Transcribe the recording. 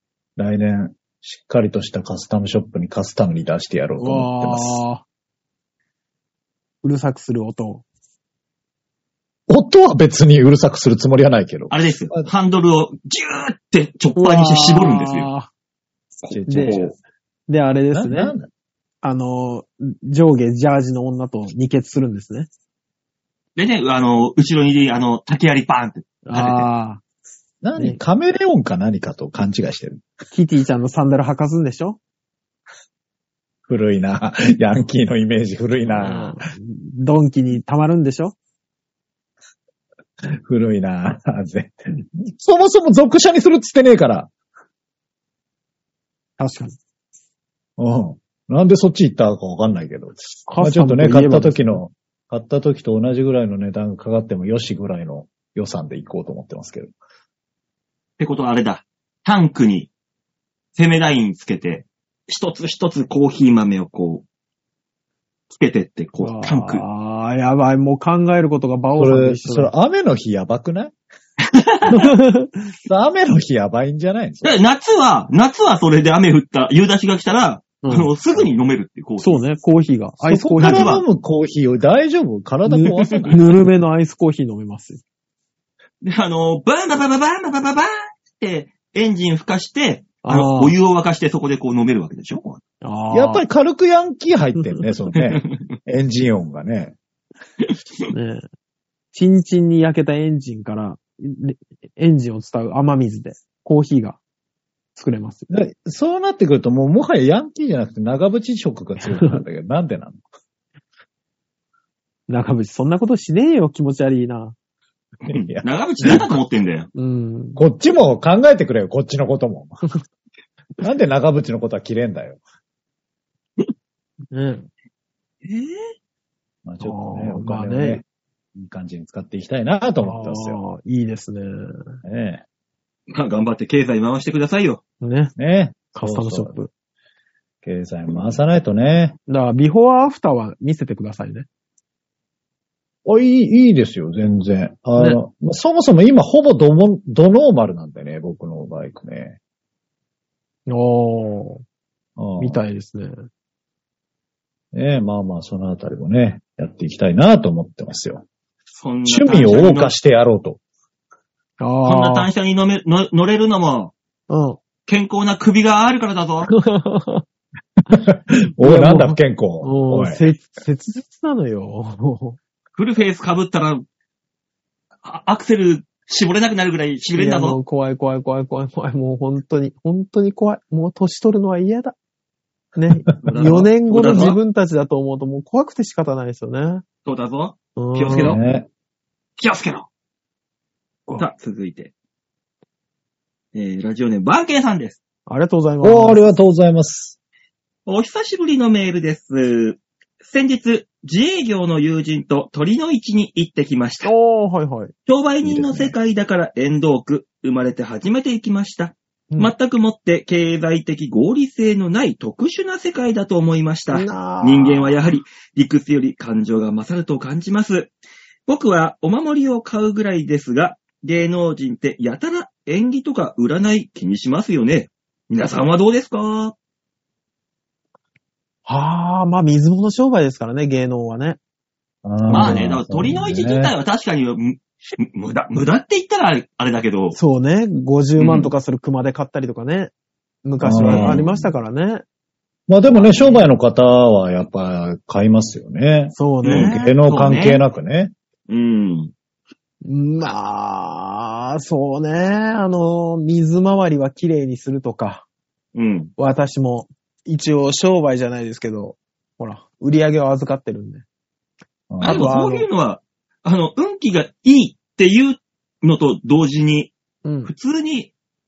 来年、しっかりとしたカスタムショップにカスタムに出してやろうと思ってます。わー。うるさくする音。音は別にうるさくするつもりはないけど。あれですよあ。ハンドルをギューってチョッパーにして絞るんですよ。よ。ちょいちょいちょいで、あれですねな。なんだあの、上下ジャージの女と二血するんですね。でね、あの、後ろに、あの、竹槍バーンって。てああ。ね何カメレオンか何かと勘違いしてる。キティちゃんのサンダル履かすんでしょ古い な。ヤンキーのイメージ古いな。うんドンキに溜まるんでしょ古いな。 絶対そもそも属者にするっつってねえから。確かに。うん。なんでそっち行ったかわかんないけど。まあカスちょタっムいとえね、ば買った時の、買った時と同じぐらいの値段がかかってもよしぐらいの予算で行こうと思ってますけど。ってことはあれだ。タンクに、攻めラインつけて、一つ一つコーヒー豆をこう、つけてって、こう、タンク。ああ、やばい。もう考えることがバオこさんとれ、一緒それだ。雨の日やばくない 雨の日やばいんじゃないのだから夏は、夏はそれで雨降った、夕出しが来たら、うんあの、すぐに飲めるって、こう。そうね、コーヒーが。アイスそコこーヒかーそら飲むコーヒーを大丈夫体壊 さない。ぬるめのアイスコーヒー飲みますよ。で、あの、バンババババンババババーンって、エンジン吹かして、ああの、ーお湯を沸かしてそこでこう飲めるわけでしょああやっぱり軽くヤンキー入ってんね、その ね。エンジン音がね。ねえ。チンチンに焼けたエンジンから、レエンジンを伝う雨水で、コーヒーが作れますよ。でそうなってくると、もうもはやヤンキーじゃなくて長渕色が強くなったけど、なんでなの中渕、そんなことしねえよ、気持ち悪いな。いや長渕だと思ってんだよ。うん。こっちも考えてくれよ、こっちのことも。 なんで長渕のことは切れんだよ。うん。えーまあちょっとね、あーお金をまあねね、いい感じに使っていきたいなと思ってますよ。ああいいですね。ねまあ頑張って経済回してくださいよ。ね。えねえカスタムショップ。そう経済回さないとね。だから、ビフォーアフターは見せてくださいね。あ、いい、いいですよ、全然。あの、まあそもそも今ほぼドモドノーマルなんでね、僕のバイクね。おー、うんみたいですね。ねえ、まあまあ、そのあたりもね、やっていきたいなと思ってますよ。そんな趣味を謳歌してやろうと。ああ。こんな単車に乗めの乗れるのも、うん。健康な首があるからだぞ。おいい、やなんだ、健康。もおう、い。せ切実なのよ。フルフェイス被ったら、あアクセル絞れなくなるぐらいい絞れんだやもぞ。う怖い怖い怖い怖い怖い。もう本当に、本当に怖い。もう年取るのは嫌だ。 ね。4年後の自分たちだと思うともう怖くて仕方ないですよね。そうだぞ。うん気をつけろね、気をつけろ。さあ、続いて。えー、ラジオネーム、バーケンさんです。ありがとうございます。おーありがとうございます。お久しぶりのメールです。先日、自営業の友人と鳥の市に行ってきました。おーはいはい。商売人の世界だから縁遠く、生まれて初めて行きました。うん全くもって経済的合理性のない特殊な世界だと思いました。人なあ間はやはり理屈より感情が勝ると感じます。僕はお守りを買うぐらいですが、芸能人ってやたら演技とか占い気にしますよね。皆さんはどうですかはあ、まあ水物商売ですからね、芸能はね。ままあね、だから鳥の位置自体は確かにむ無駄、無駄って言ったらあれだけど、そうね、50万とかする熊で買ったりとかね。昔はありましたからね。まあでもね、商売の方はやっぱ買いますよね。そううんね。芸能関係なくね。うん。まあ、そうね。あの、水回りは綺麗にするとか。うん。私も、一応商売じゃないですけど、ほら、売り上げを預かってるんで。うんああでともはそういうのは、あの、運気がいいっていうのと同時に、うん普。通に、